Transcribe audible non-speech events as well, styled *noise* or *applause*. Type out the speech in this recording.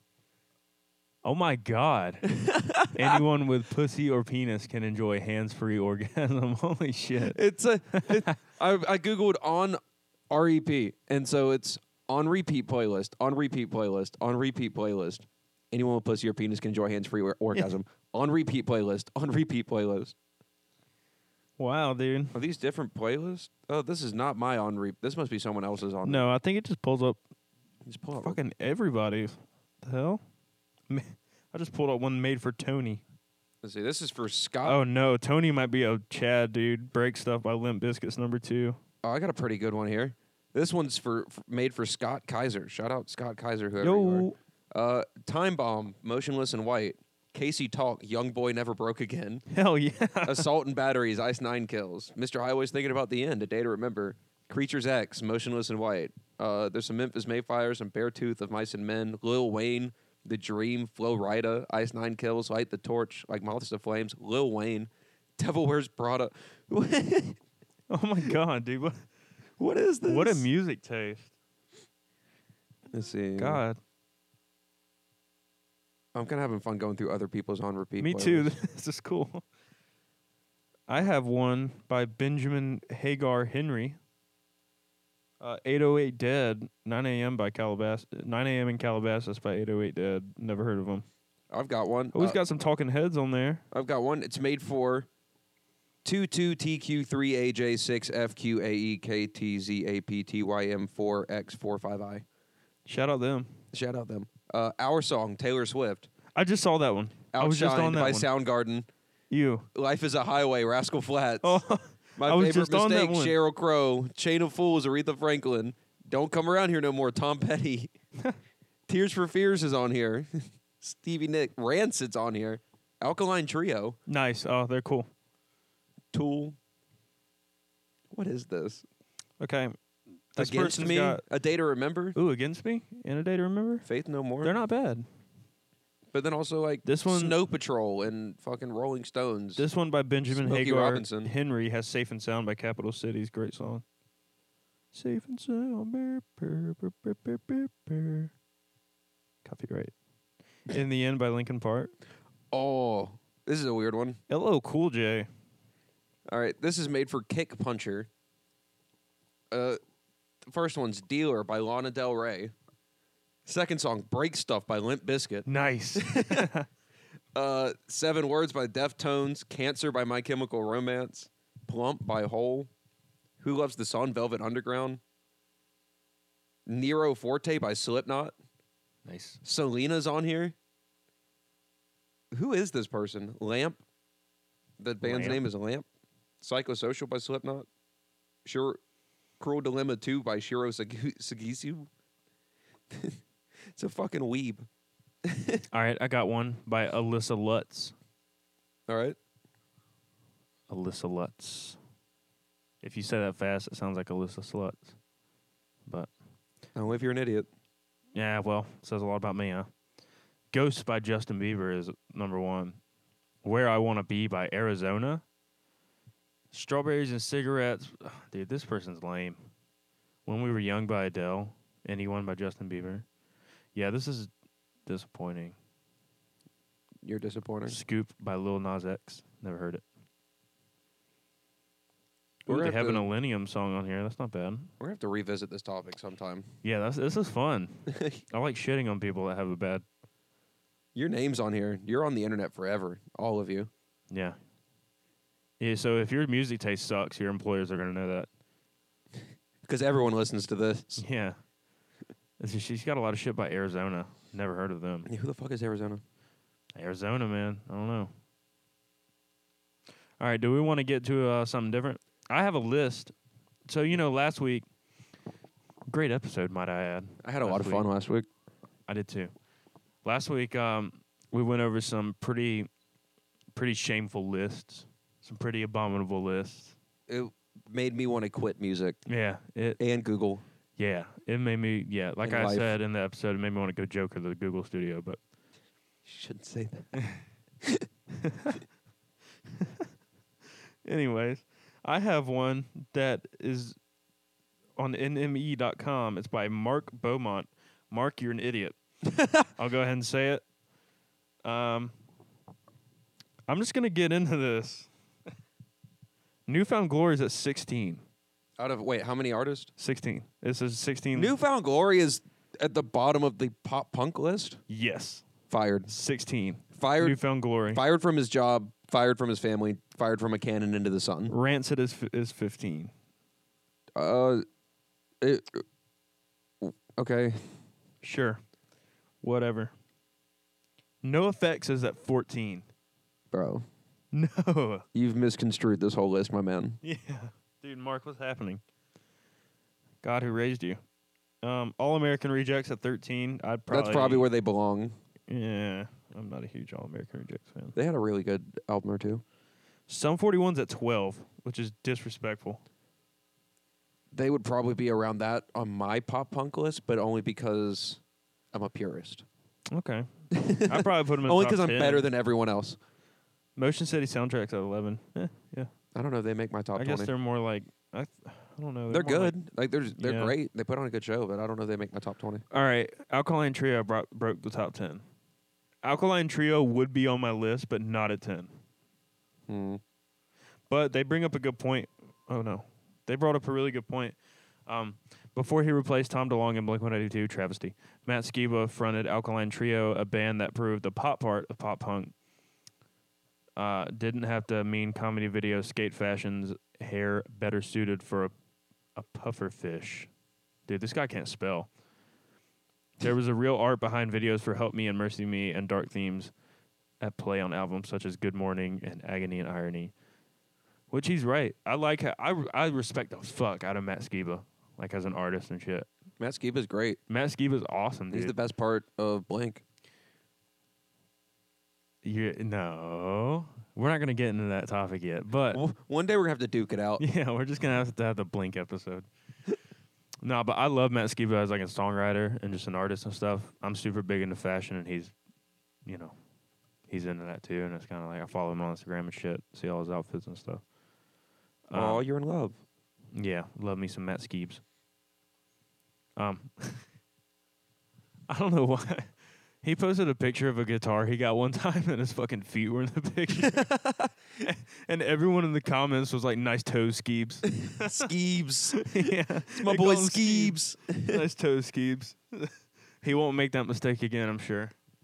Oh my god. Anyone with pussy or penis can enjoy hands-free orgasm. *laughs* Holy shit. It's a. *laughs* It, I, I googled on REP, and so it's on repeat playlist, on repeat playlist, on repeat playlist. Anyone with pussy or penis can enjoy hands free or- *laughs* orgasm. on repeat playlist, on repeat playlist. Wow, dude. Are these different playlists? Oh, this is not my on repeat. This must be someone else's on. No, I think it just pulls up just pull it. fucking everybody. The hell? Ma- I just pulled up one made for Tony. Let's see. This is for Scott. Oh no, Tony might be a Chad dude. Break stuff by Limp Biscuits number two. Oh, I got a pretty good one here. This one's for, f made for Scott Kaiser. Shout out Scott Kaiser, whoever you Yo, are. Uh, Time Bomb, Motionless and White. Casey Talk, Young Boy Never *laughs* Broke Again. hell yeah. Assault and Batteries, Ice Nine Kills. Mr. Highway's Thinking About the End, A Day to Remember. Creatures X, Motionless and White. Uh, there's some Memphis Mayfire, some Beartooth of Mice and Men. Lil Wayne, The Dream, Flo Rida, Ice Nine Kills, Light the Torch, Like Moths to Flames. Lil Wayne, Devil Wears Prada. *laughs* what Oh my god, dude. What, is *laughs* this? what a music taste. Let's see. God. I'm kind of having fun going through other people's on repeat. Me too. *laughs* This is cool. I have one by Benjamin Hagar Henry. Uh, 808 Dead, 9 a.m. by Calabas, 9 a.m. in Calabasas by 808 Dead. Never heard of them. I've got one. Always Uh, got some talking heads on there. I've got one. It's made for E 22TQ3AJ6FQAEKTZAPTYM4X45I. Shout out them. Shout out them. Uh, our song, Taylor Swift. I just saw that one. I was just Outshined on that by one. Soundgarden. you. Life is a Highway, Rascal Flats. Oh, *laughs* My I was favorite just on that mistake, one. Cheryl Crow. Chain of Fools, Aretha Franklin. Don't come around here no more, Tom *laughs* Petty. Tears for Fears is on here. *laughs* Stevie Nick Rancid's on here. Alkaline Trio. nice. Oh, they're cool. Tool. What is this? Okay. This Against person's me, got- a day to remember. ooh, against me in a day to remember. Faith no more. They're not bad. But then also like This one- Snow Patrol and fucking Rolling Stones. This one by Benjamin Smokey Hagar Robinson. Henry has "Safe and Sound" by Capital Cities. Great song. Safe and sound. brr, brr, brr, brr, brr, brr, brr. Copyright. In the end by Lincoln Park. oh, this is a weird one. LL Cool J. All right, this is made for Kick Puncher. Uh, the first one's Dealer by Lana Del Rey. Second song, Break Stuff by Limp *laughs* Bizkit. Nice. Uh, Seven Words by Deftones. Cancer by My Chemical Romance. Plump by Hole. Who Loves the Sun? Velvet Underground. Nero Forte by Slipknot. nice. Selena's on here. Who is this person? Lamp. The band's Lamp. name is Lamp. Psychosocial by Slipknot. Sure. Cruel Dilemma 2 by Shiro Sagi- Sagisu. *laughs* it's a fucking weeb. All right, I got one by Alyssa Lutz. All right. Alyssa Lutz. If you say that fast, it sounds like Alyssa Sluts. But Now, if you're an idiot, yeah, well, says a lot about me, huh? Ghost by Justin Bieber is number one. Where I Wanna Be by Arizona. Strawberries and Cigarettes. Ugh, Dude, this person's lame. When We Were Young by Adele. Anyone by Justin Bieber. Yeah, this is disappointing. you're disappointing. Scoop by Lil Nas X. Never heard it. We're Ooh, gonna they have have an to- Millennium song on here. That's not bad. We're going to have to revisit this topic sometime. Yeah, that's, this is *laughs* fun. I like shitting on people that have a bad. Your name's on here. You're on the internet forever, all of you. Yeah. Yeah, so if your music taste sucks, your employers are going to know that. *laughs* Because everyone listens to this. Yeah. It's just- she's got a lot of shit by Arizona. Never heard of them. Who the fuck is Arizona? Arizona, man. I don't know. All right, do we want to get to uh, something different? I have a list. So, you know, last week, great episode, might I add. I had a Last lot of week. fun last week. I did too. Last week, um, we went over some pretty, pretty shameful lists, some pretty abominable lists. It made me want to quit music Yeah, it. and Google. Yeah, it made me. Yeah, like In I life. said in the episode, it made me want to go Joker to the Google studio. But Shouldn't say that. anyways, I have one that is on nme.com. It's by Mark Beaumont. Mark, you're an idiot. *laughs* I'll go ahead and say it. Um, I'm just gonna get into this. *laughs* Newfound Glory is at 16. Out of wait, how many artists? 16. This is Mm. 16. Newfound Glory is at the bottom of the pop punk list. yes, Fired, 16. fired, Newfound Glory. fired from his job, fired from his family, fired from a cannon into the sun. Rancid is f- is 15. Uh, it, okay. Sure. Whatever. No effects is at 14. Bro, *laughs* No. you've misconstrued this whole list, my man. Yeah. Dude, Mark, what's happening? God who raised you. Um, All American Rejects at 13. I'd probably. That's probably where they belong. Yeah. I'm not a huge All American Rejects fan. They had a really good album or two. Some 41's at 12, which is disrespectful. They would probably be around that on my pop punk list, but only because I'm a purist. *laughs* Okay. I'd probably put them in Only because because I'm better than everyone else. Motion City Soundtrack's at 11. Eh, yeah. I don't know. They make my top I guess twenty. they're more like. I, th- I don't know. They're more like- good. Like, they're they're Yeah. great. They put on a good show, but I don't know if they make my top twenty. All right, Alkaline Trio bro- broke the top ten. Alkaline Trio would be on my list, but not at ten. Hmm. But they bring up a good point. Oh no, they brought up a really good point. Um, Before he replaced Tom DeLonge in Blink 182, Travesty, Matt Skiba fronted Alkaline Trio, a band that proved the pop part of pop punk uh, didn't have to mean comedy video skate fashions, hair better suited for a, a puffer fish. Dude, this guy can't spell. There was a real art behind videos for Help Me and Mercy Me and dark themes at play on albums such as Good Morning and Agony and Irony. Which he's right. I like. How, I I respect the fuck out of Matt Skiba, like as an artist and shit. Matt Skiba is great. Matt Skiba's awesome, dude. He's the best part of Blink. You're, no, we're not gonna get into that topic yet. But W- One day we're gonna have to duke it out. Uh, *laughs* yeah, we're just gonna have to have the Blink *laughs* episode. no, but I love Matt Skiba as like a songwriter and just an artist and stuff. I'm super big into fashion, and he's, you know, he's into that too. And it's kind of like I follow him on Instagram and shit, see all his outfits and stuff. Um, Oh, you're in love. Yeah, love me some Matt Skeebs. Um, *laughs* I don't know why. *laughs* He posted a picture of a guitar he got one *laughs* time, and his fucking feet were in the *laughs* picture. and everyone in the comments was like, "Nice toes, Skeebs." *laughs* Skeebs. *laughs* yeah, It's my boy Skeebs. nice toes, Skeebs. *laughs* he won't make that mistake again, I'm sure.